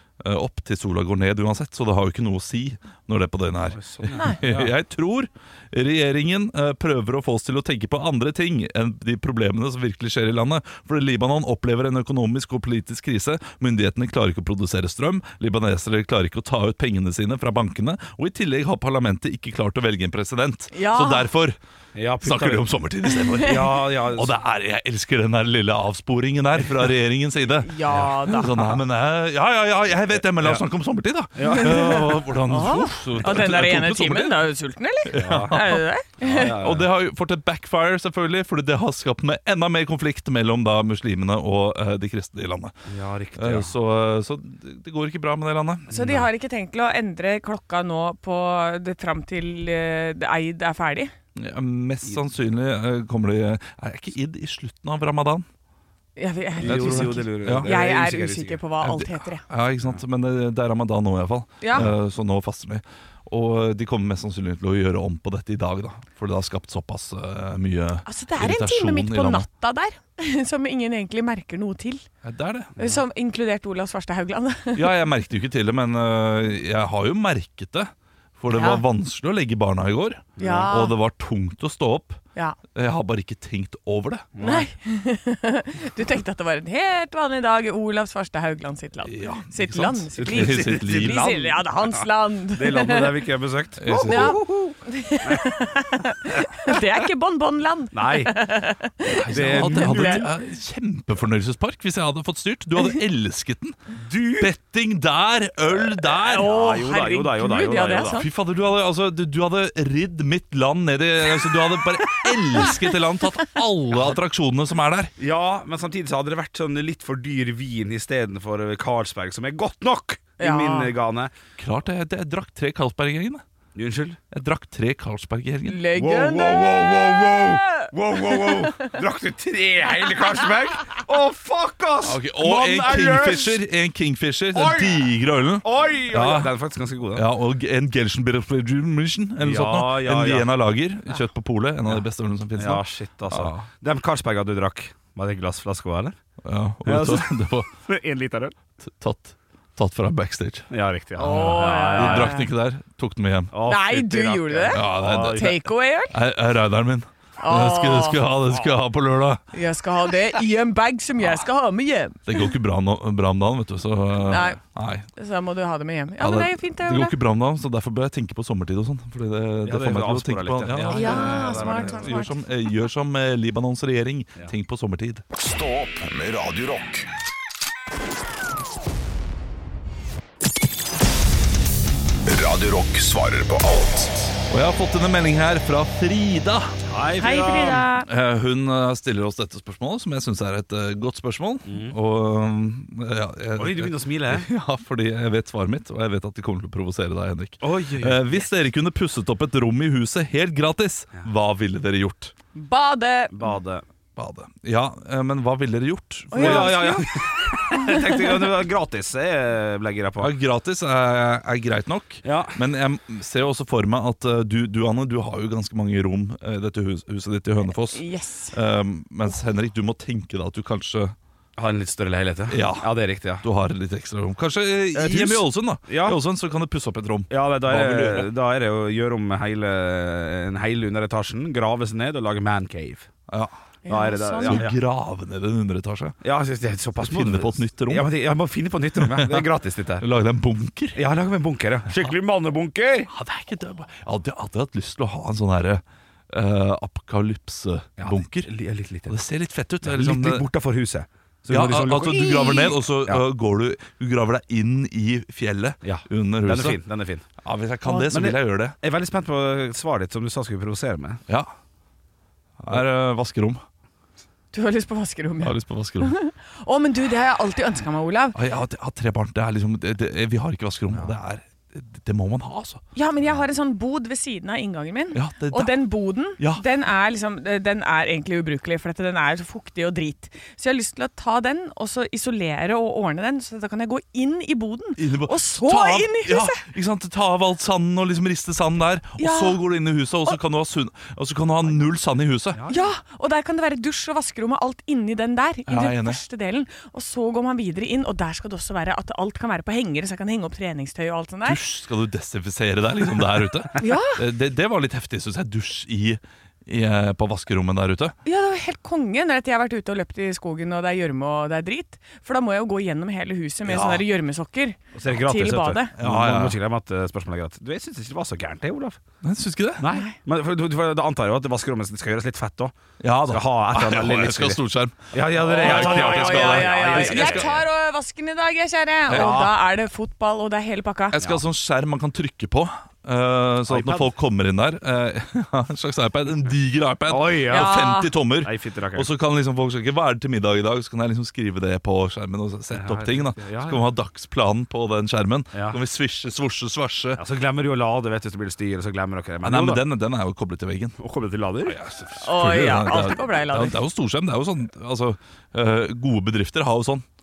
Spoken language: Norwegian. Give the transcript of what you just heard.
eh, opp til sola går ned uansett, så det har jo ikke noe å si når det er på døgnet her. Jeg tror regjeringen eh, prøver å få oss til å tenke på andre ting enn de problemene som virkelig skjer i landet. For Libanon opplever en økonomisk og politisk krise. Myndighetene klarer ikke å produsere strøm. Libanesere klarer ikke å ta ut pengene sine fra bankene. Og i tillegg har parlamentet ikke klart å velge en president. Ja. Så derfor Ja, putta- snakker de om sommertid istedenfor. Ja, ja. Og det er, jeg elsker den der lille avsporingen der fra regjeringens side. Ja da. Sånn, nei, men jeg, ja, ja, ja, jeg vet det, men la oss snakke om sommertid, da. Eh, og hvordan, uff, så- Og den der jeg tok ene med sommertid. timen, da er du sulten, eller? Er du det? Og det har jo fått et backfire, selvfølgelig, fordi det har skapt med enda mer konflikt mellom da muslimene og eh, de kristne i landet. ja, riktig. Eh, Ja. Så, så det går ikke bra med det landet. Så de har ikke tenkt til å endre klokka nå på det fram til eh, det Eid er ferdig? Ja, mest sannsynlig eh, kommer de Er ikke id i slutten av ramadan? Jeg, vet- jeg, Jo, tror jo, det. det lurer Ja. jeg. jeg er usikker på hva alt det- heter, jeg. eh, Ja, ikke sant? Men det, det er ramadan nå, i hvert fall. Ja. Eh, Så nå faster vi. Og de kommer mest sannsynlig til å gjøre om på dette i dag, da. For det har skapt såpass eh, mye Altså, det er en time irritasjon midt i på landet. natta der som ingen egentlig merker noe til. Ja, det er det. Som inkludert Olav Svarstad Haugland. Ja, jeg merket jo ikke til det, men øh, jeg har jo merket det. For det Ja. var vanskelig å legge barna i går, Ja. og det var tungt å stå opp. Ja. Jeg har bare ikke tenkt over det. Nei. Du tenkte at det var en helt vanlig dag i Olav Svarstad Haugland sitt land. Ja, ikke sitt sant? land, sitt Sitt liv. liv, sitt liv. sitt- Ja, det er hans land. Det landet der vi ikke har besøkt. Jeg synes- Ja. Det er ikke bonbonland. Nei. Det Jeg hadde, jeg er hadde et eh, kjempefornøyelsespark hvis jeg hadde fått styrt. Du hadde elsket den. Betting der, øl der. Å, jo da, jo da, jo da, jo da, herregud, ja, det jo er da. sant. Fy fader, du hadde, altså, du, du hadde ridd mitt land ned i altså, Du hadde bare elsket det landet, tatt alle attraksjonene som er der. Ja, men samtidig så hadde det vært sånn litt for dyr vin istedenfor Carlsberg, som er godt nok i Ja. min gane. Klart, jeg, jeg drakk tre Carlsberg i helgen. jeg. Unnskyld? Jeg drakk tre Carlsberg i helgen. wow, wow, wow, wow. Drakk du tre hele Carlsberg? Å, fuck, ass! Ok, og en Mannen er løs! Kingfisher, en Kingfisher, den Oi! digre ølen. Oi, oi, Ja. Den er faktisk ganske god, da. Ja, og en Gelsenbirgermission, eller noe Ja, sånt. nå. ja, en ja. Liena Lager, kjøtt på polet. En av de beste ølene som finnes Ja, nå. shit, altså. Ja. Den Carlsberga du drakk, var det glassflaska, eller? Ja, og Ja, vet du hva? det var Én liter øl? t- tatt, tatt fra backstage. Ja, riktig. Ja. Vi drakk den ikke der, tok den med hjem. Å, Nei, fytti du rakkeren. gjorde det? Ja, det, det, det Takeaway-øl? er, er raideren min. Den skal, den skal jeg ha, den skal jeg ha på lørdag. Jeg skal ha det i en bag som jeg skal ha med hjem. Det går ikke bra, nå, bra om dagen, vet du. Så, eh, Nei. nei. Så da må du ha det med hjem. Ja, Ja, men det er jo fint, det. det går Ole. ikke bra om dagen, så derfor bør jeg tenke på sommertid og sånn. Fordi det, det, Ja, det får meg til å avsporer tenke på litt, ja. ja, Ja, Ja, smart, smart, Gjør smart. som, eh, gjør som eh, Libanons regjering. Tenk på sommertid. Stå opp med Radio Rock. Radio Rock svarer på alt Og jeg har fått en melding her fra Frida. Hei, Frida. Eh, Hun eh, stiller oss dette spørsmålet, som jeg syns er et eh, godt spørsmål. Og eh, ja, jeg, Mm. Oi, du begynner å smile. Ja, fordi jeg vet svaret mitt, og jeg vet at de kommer til å provosere deg, Henrik. Oi, oi, oi. Eh, hvis dere kunne pusset opp et rom i huset helt gratis, hva ville dere gjort? Bade. Bade. Bade. Ja, eh, men hva ville dere gjort? Å, ja. Jeg tenkte ja, det var gratis jeg ble gira på. Ja, gratis er, er greit nok. Ja. Men jeg ser jo også for meg at eh, du, du Anne, du har jo ganske mange rom eh, i dette hus, huset ditt i Hønefoss. Yes. Um, mens Henrik, du må tenke deg at du kanskje Ha en litt større leilighet, Ja. det er riktig, ja. Du har litt ekstra rom. Kanskje eh, Et hus? hjemme i Ålesund, da. Ja. I Ålesund så kan du pusse opp et rom. Ja, det, da, Hva vil er, du det- da er det å gjøre om hele, en hele underetasjen, grave seg ned og lage mancave. Ja. Da er det sånn. der, Så ja, ja. grave ned en underetasje. Ja, jeg synes det er såpass Finne på et nytt rom. Ja, men det- jeg må finne på et nytt rom. Ja. Det er gratis, dette. Lage deg en bunker. Ja, lag meg en bunker. Ja. Skikkelig mannebunker! Ja, det er ikke det. Jeg hadde alltid hatt lyst til å ha en sånn herre apokalypsebunker. Ja, litt, litt, litt, Og det ser litt fett ut. Det er litt, liksom- litt bortafor huset. Så Ja, du må liksom altså lukke- du graver ned, og så Ja. øh, går du, du graver deg inn i fjellet Ja. under Den huset. er fin. den er fin Ja, Hvis jeg kan det, så Men det- vil jeg gjøre det. Jeg er veldig spent på svaret ditt, som du sa skulle provosere meg. Ja. Her er øh, vaskerom. Du har lyst på vaskerom, Jeg ja. har lyst på vaskerom. Å, men du, det har jeg alltid ønska meg, Olav. Ja, Jeg har, jeg har tre barn. Det er liksom, det, det, vi har ikke vaskerom. og Det, er, det må man ha, altså. Ja, men jeg har en sånn bod ved siden av inngangen min. Ja, det, Og det, den boden Ja. den, er liksom, den er egentlig ubrukelig, for at den er så fuktig og drit. Så jeg har lyst til å ta den, og så isolere og ordne den, så da kan jeg gå inn i boden. Inn i bo- Og så Ta av- inn i huset! Ja, ikke sant? Ta av alt sanden og liksom riste sanden der. Og Ja. så går du inn i huset, og så kan du ha, sunn, og så kan du ha null sand i huset. Ja. og der kan det være dusj og vaskerom og alt inni den der. I Ja, jeg er den enig. første delen. Og så går man videre inn, og der skal det også være at alt kan være på hengere, så jeg kan henge opp treningstøy og alt sånt der. Dusj, skal du desinfisere deg liksom der ute? Ja. Det, det, det var litt heftig, syns jeg. Dusj i, i, eh, på vaskerommet der ute. Ja, det var helt konge når at jeg har vært ute og løpt i skogen og det er gjørme og det er drit. For da må jeg jo gå gjennom hele huset med Ja. sånne der gjørmesokker Og så er det gratis, til vet du. badet. Ja, Man ja. må ikke glemme at eh, spørsmålet er gratis. Du, Jeg syns ikke det var så gærent, det, Olaf. Nei, Syns ikke det? Nei. Men for, for, for, da antar jeg jo at vaskerommet skal gjøres litt fett òg. Ja Skal ha et eller annet Ja, litt jeg skal ha stilig. storskjerm. Ja, ja, det er Ja, ja, jeg skal- ja, jeg skal- ja, ja, ja, skal- Jeg tar og vasken i dag, jeg kjære. Og Ja. da er det fotball, og det er hele pakka. Jeg skal ha sånn skjerm man kan trykke på. eh, sånn at iPad? når folk kommer inn der eh, ja, En slags iPad, en diger iPad Oi, ja. på 50 tommer. Nei, fytti rakkeren. Og så kan liksom folk sjekke hva er det til middag i dag, så kan jeg liksom skrive det på skjermen. og sette opp ting da Ja, ja. Så kan vi ha dagsplanen på den skjermen. Ja. Så kan vi svisje, svosje, svasje. Ja, så glemmer du å lade, vet du, så blir det styr, og så glemmer dere det. Nei, men den, den er jo koblet til veggen. Å komme til lader? Å ja, Det er- alt går bra i det er- lader. Det er jo storskjerm. det er jo sånn altså, eh, Gode bedrifter har jo sånn.